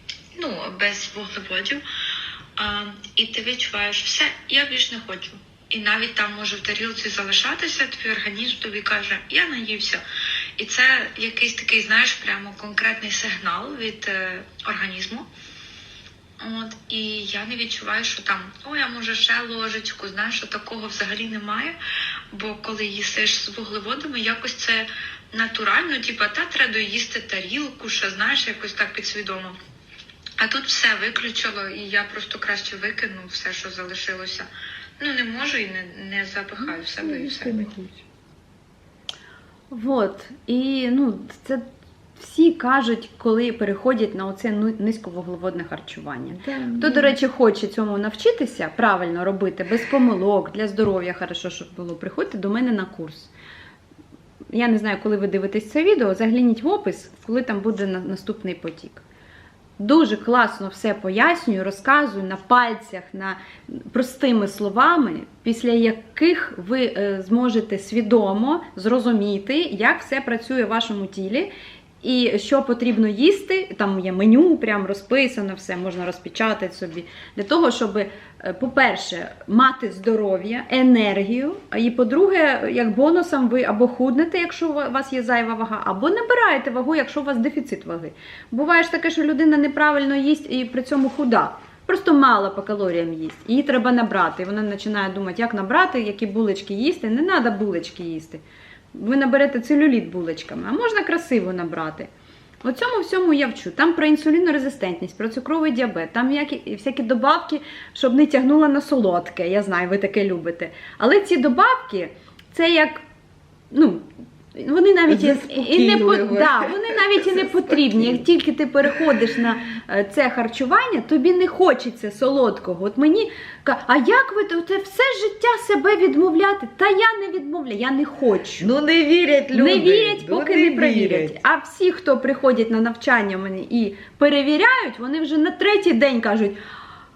ну без вуглеводів, а, і ти відчуваєш все, я більш не хочу. І навіть там може в тарілці залишатися, твій організм тобі каже, я наївся. І це якийсь такий, знаєш, прямо конкретний сигнал від е, організму. От, і я не відчуваю, що там, о, я може ще ложечку, знаєш, що такого взагалі немає. Бо коли їсиш з вуглеводами, якось це натурально, типа, та треба доїсти тарілку, ще знаєш, якось так підсвідомо. А тут все виключило, і я просто краще викину все, що залишилося. Ну не можу і не, не запихаю в себе і все. Вот. І ну, це всі кажуть, коли переходять на оце ну- низьковуглеводне харчування. Да, Хто, до речі, хоче цьому навчитися, правильно робити, без помилок, для здоров'я хорошо, щоб було, приходьте до мене на курс. Я не знаю, коли ви дивитесь це відео, загляніть в опис, коли там буде наступний потік. Дуже класно все пояснюю, розказую на пальцях, на простими словами, після яких ви е, зможете свідомо зрозуміти, як все працює в вашому тілі, і що потрібно їсти. Там є меню, прям розписано, все можна розпечатати собі. Для того, щоб, е, по-перше, мати здоров'я, енергію. І по-друге, як бонусом ви або худнете, якщо у вас є зайва вага, або набираєте вагу, якщо у вас дефіцит ваги. Буває ж таке, що людина неправильно їсть і при цьому худа. Просто мало по калоріям їсть. Її треба набрати. І вона починає думати, як набрати, які булочки їсти. Не треба булочки їсти. Ви наберете целюліт булочками, а можна красиво набрати. У цьому всьому я вчу. Там про інсулінорезистентність, про цукровий діабет, там які, всякі добавки, щоб не тягнула на солодке. Я знаю, ви таке любите. Але ці добавки, це як, ну, вони навіть і, не да, вони навіть і не потрібні. Як тільки ти переходиш на е, це харчування, тобі не хочеться солодкого. От мені а як ви це все життя себе відмовляти? Та я не відмовляю, я не хочу. Ну не вірять люди. Не вірять, ну, поки не, перевірять. вірять. А всі, хто приходять на навчання в мене і перевіряють, вони вже на третій день кажуть: